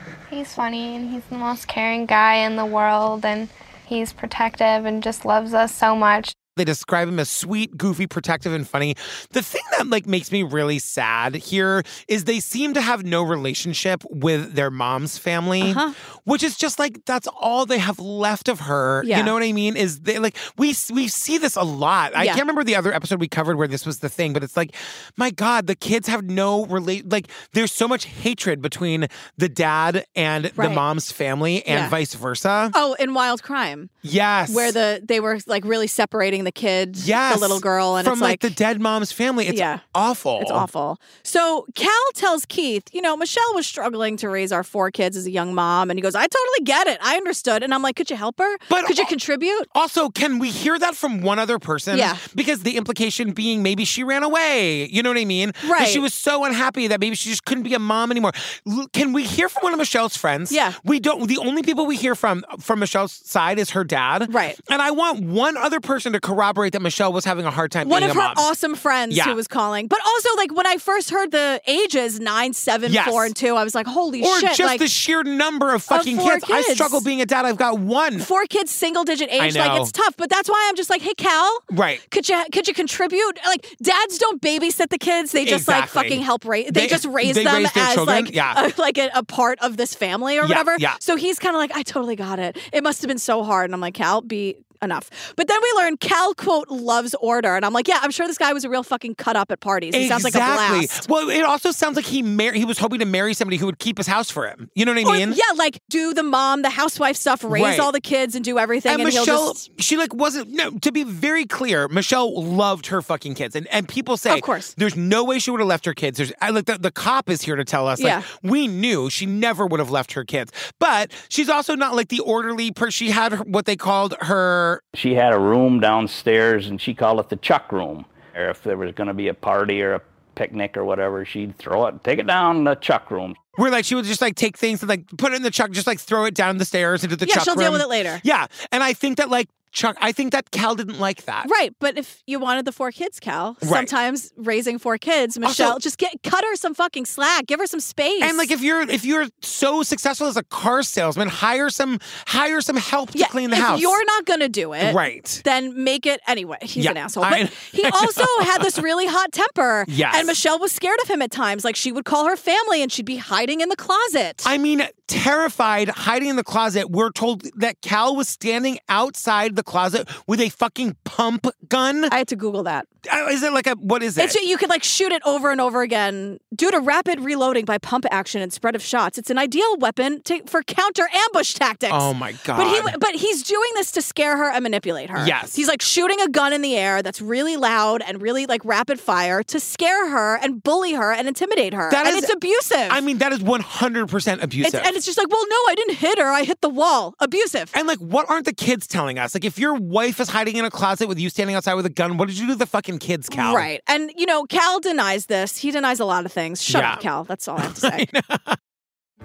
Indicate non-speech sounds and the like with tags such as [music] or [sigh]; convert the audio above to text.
He's funny and he's the most caring guy in the world and he's protective and just loves us so much. They describe him as sweet, goofy, protective, and funny. The thing that like makes me really sad here is they seem to have no relationship with their mom's family, Uh-huh. which is just like that's all they have left of her. Yeah. You know what I mean? Is they like we we see this a lot. I Yeah. can't remember the other episode we covered where this was the thing, but it's like, my God, the kids have no relate. Like there's so much hatred between the dad and Right. the mom's family, and Yeah. vice versa. oh, in Wild Crime. Yes, where the they were like really separating the kid, yes, the little girl, and from it's like, the dead mom's family. It's Yeah. awful. it's awful. So Cal tells Keith, you know, Michelle was struggling to raise our four kids as a young mom, and he goes, I totally get it, I understood, and I'm like, could you help her? But could you al- contribute? Also, can we hear that from one other person? Yeah. Because the implication being maybe she ran away. You know what I mean? That Right. She was so unhappy that maybe she just couldn't be a mom anymore. L- Can we hear from one of Michelle's friends? Yeah. We don't. The only people we hear from from Michelle's side is her dad. Right. And I want one other person to corroborate that Michelle was having a hard time One being of a her mom. awesome friends Yeah. who was calling, but also like when I first heard the ages nine, seven, four, Yes. and two, I was like, holy or shit! just like, the sheer number of fucking four kids. I kids. struggle being a dad. I've got one. Four kids, single digit age, I like know. it's tough. But that's why I'm just like, hey, Cal, Right. could you could you contribute? Like dads don't babysit the kids; they just like Exactly. fucking help raise. They, They- just raise they them raise their as children, like yeah. a, like a, a part of this family or Yeah, whatever. yeah. So he's kind of like, I totally got it. It must have been so hard. And I'm like, Cal, be enough. But then we learn Cal quote loves order, and I'm like, yeah, I'm sure this guy was a real fucking cut up at parties. He sounds like a blast. Well, it also sounds like he mar- he was hoping to marry somebody who would keep his house for him. You know what I Or, mean? yeah, like do the mom, the housewife stuff, raise Right. all the kids, and do everything, And, and, he'll Michelle, just she like wasn't no. To be very clear, Michelle loved her fucking kids, and and people say, Of course. there's no way she would have left her kids. There's I, like the, the cop is here to tell us, Yeah. like we knew she never would have left her kids, but she's also not like the orderly person. She had her, what they called her She had a room downstairs and she called it the chuck room. Or if there was going to be a party or a picnic or whatever, she'd throw it, take it down the chuck room. Where like she would just like take things and like put it in the chuck, just like throw it down the stairs into the Yeah, chuck she'll deal room. with it later. Yeah, and I think that like Chuck, I think that Cal didn't like that. Right, but if you wanted the four kids, Cal, Right. sometimes raising four kids, Michelle, just get cut her some fucking slack, give her some space. And like if you're if you're so successful as a car salesman, hire some hire some help to yeah, clean the if house. you're not gonna do it, right. Then make it anyway. He's Yeah, an asshole. I- But [laughs] he also had this really hot temper. Yes. And Michelle was scared of him at times. Like she would call her family and she'd be hiding in the closet. I mean, terrified, hiding in the closet. We're told that Cal was standing outside the closet with a fucking pump gun. I had to Google that. Uh, Is it like a what is it? It's you can like shoot it over and over again due to rapid reloading by pump action and spread of shots. It's an ideal weapon to, for counter ambush tactics. Oh my god! But he but he's doing this to scare her and manipulate her. Yes. He's like shooting a gun in the air that's really loud and really like rapid fire to scare her and bully her and intimidate her. That and is- it's abusive. I mean, that is one hundred percent abusive. it's, and it's just like, well, no, I didn't hit her. I hit the wall. Abusive. And like, what aren't the kids telling us? Like, if your wife is hiding in a closet with you standing outside with a gun, what did you do to the fucking kids, Cal? Right. And you know, Cal denies this. He denies a lot of things. Shut Yeah. up, Cal. That's all I have [laughs] to say.